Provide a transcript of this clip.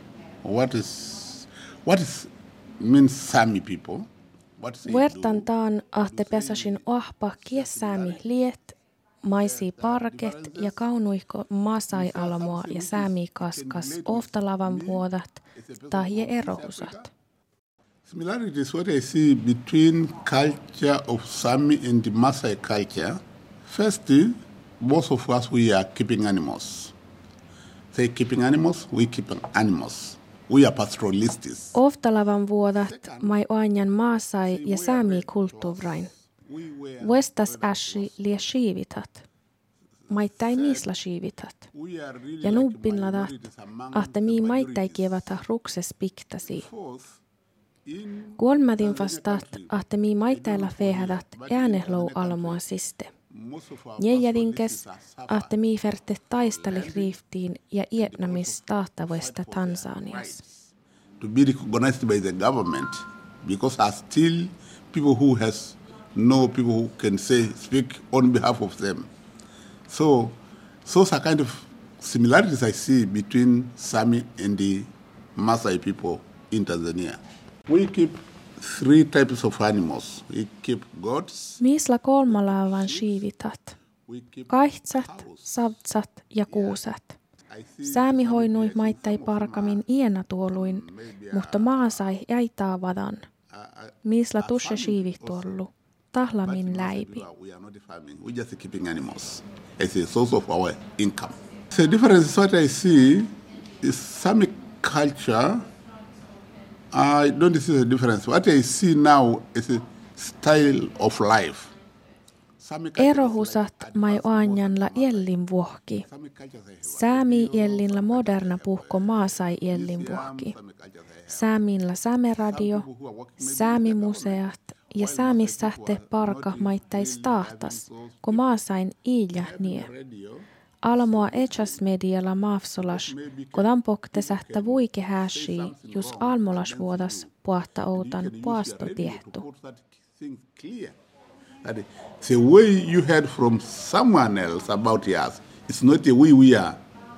what is, what is means Sami people. Vertantaan ahte pesasin ohpa kiesäämi liet, maisi parket ja kaunuihko masai alamoa ja säämi kaskas oftalavan vuodat tai erohusat. Similarities what I see between culture of Sami and the Maasai culture. First, most of us we are keeping animals. They keeping animals, we keeping animals. We are pastoralists. Oftalavan vuodat mai oanjan maasai ja säämi kulttuurain. Vestas äsi lie siivitat. Maittai miisla siivitat. Ja nubbinladat, ahte mii maittai kievata rukses piktasi. Kolmadin vastaat, ahte mii maitailla fehädät äänehlou almoa siste. Jäjädinkes, ahte mii ferte taistali riiftiin ja Vietnamis tahtavesta Tansanias. To be recognized by the government because are still people who has no people who can say speak on behalf of them. So those are kind of similarities I see between Sami and the Maasai people in Tanzania. We keep three types of animals. We keep goats. Miisla kolmalaavan siivitat. Kahtsat, savtsat ja kuusat. Säämi hoinui maittai parkamin iena tuoluin, mutta maa sai jäitää vadan. Miisla tusse siivihtuollu, tahlamin läipi. We just keeping animals as a source of our income. The difference what I see is Sami culture I don't see the difference. What I see now is a style of life. Erohusat mai oanjanla jellin vuohki. Säämi jellinla moderna puhko maasai jellin vuohki. Sääminla Säämeradio, Säämimuseat ja Säämissähte parka maittais tahtas, ko maasain iilja nie. Almoa echas medialla maafsolas, kodan pokte sähtä vuike hääsi, jus almolas vuodas puhta outan puasto tiehtu. The way you heard from someone else about us, it's not the way we are.